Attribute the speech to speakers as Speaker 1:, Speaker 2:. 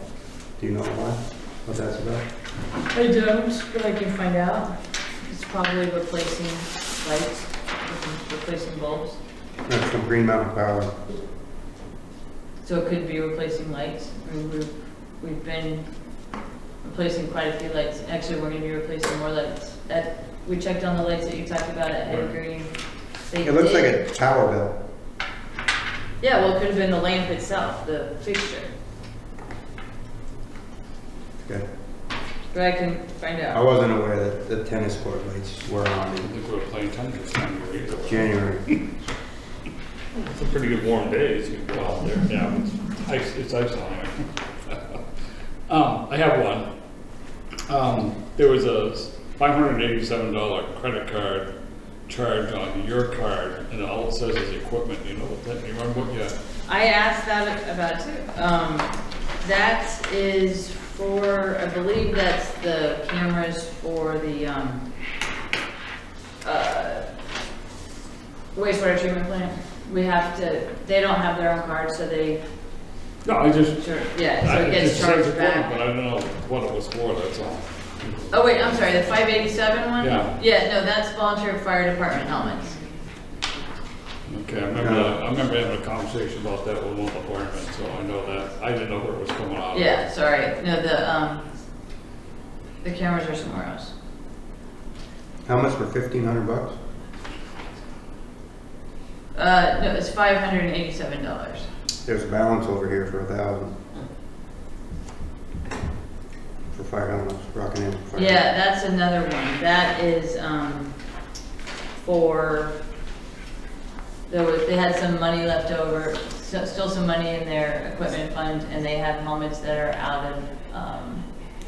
Speaker 1: Do you know why? What that's about?
Speaker 2: I don't, but I can find out. It's probably replacing lights, replacing bulbs.
Speaker 1: That's from Green Mountain Power.
Speaker 2: So it could be replacing lights. I mean, we've, we've been replacing quite a few lights. Actually, we're gonna be replacing more lights. That, we checked on the lights that you talked about at Head Green. They
Speaker 1: It looks like
Speaker 2: did-
Speaker 1: a power bill.
Speaker 2: Yeah, well, it could have been the lamp itself, the fixture,
Speaker 1: Okay.
Speaker 2: but I can find
Speaker 1: I
Speaker 2: out.
Speaker 1: wasn't aware that the tennis court lights were on
Speaker 3: I
Speaker 1: in
Speaker 3: think we're playing tennis this time of year.
Speaker 1: January.
Speaker 3: It's a pretty good warm day, as you go out there. Yeah, it's ice, it's ice on there. Um, I have one. Um, there was a five hundred eighty-seven dollar credit card charge on your card, and all it says is equipment, you know, what that, you remember what you,
Speaker 2: I asked that about it too. Um, that is for, I believe that's the cameras for the, um, uh, wastewater treatment plant. We have to, they don't have their own cards, so they,
Speaker 3: no, I just.
Speaker 2: sure, yeah,
Speaker 3: I-
Speaker 2: so it gets
Speaker 3: just says
Speaker 2: charged
Speaker 3: equipment,
Speaker 2: back.
Speaker 3: But I don't know what it was for, that's all.
Speaker 2: Oh, wait, I'm sorry, the five eighty-seven one?
Speaker 3: Yeah.
Speaker 2: Yeah, no, that's volunteer fire department helmets.
Speaker 3: Okay, I remember, that- I remember having a conversation about that with one of the firemen, so I know that, I didn't know where it was coming out of.
Speaker 2: Yeah, sorry, no, the, um, the cameras are somewhere else.
Speaker 1: How much for fifteen hundred bucks?
Speaker 2: Uh, no, it's five hundred and eighty-seven dollars.
Speaker 1: There's a balance over here for a thousand. For fire elements, Rockin' Inn. fire.
Speaker 2: Yeah, that's another one. That is, um, for, there was, they had some money left over, so- still some money in their equipment fund, and they have helmets that are out of, um,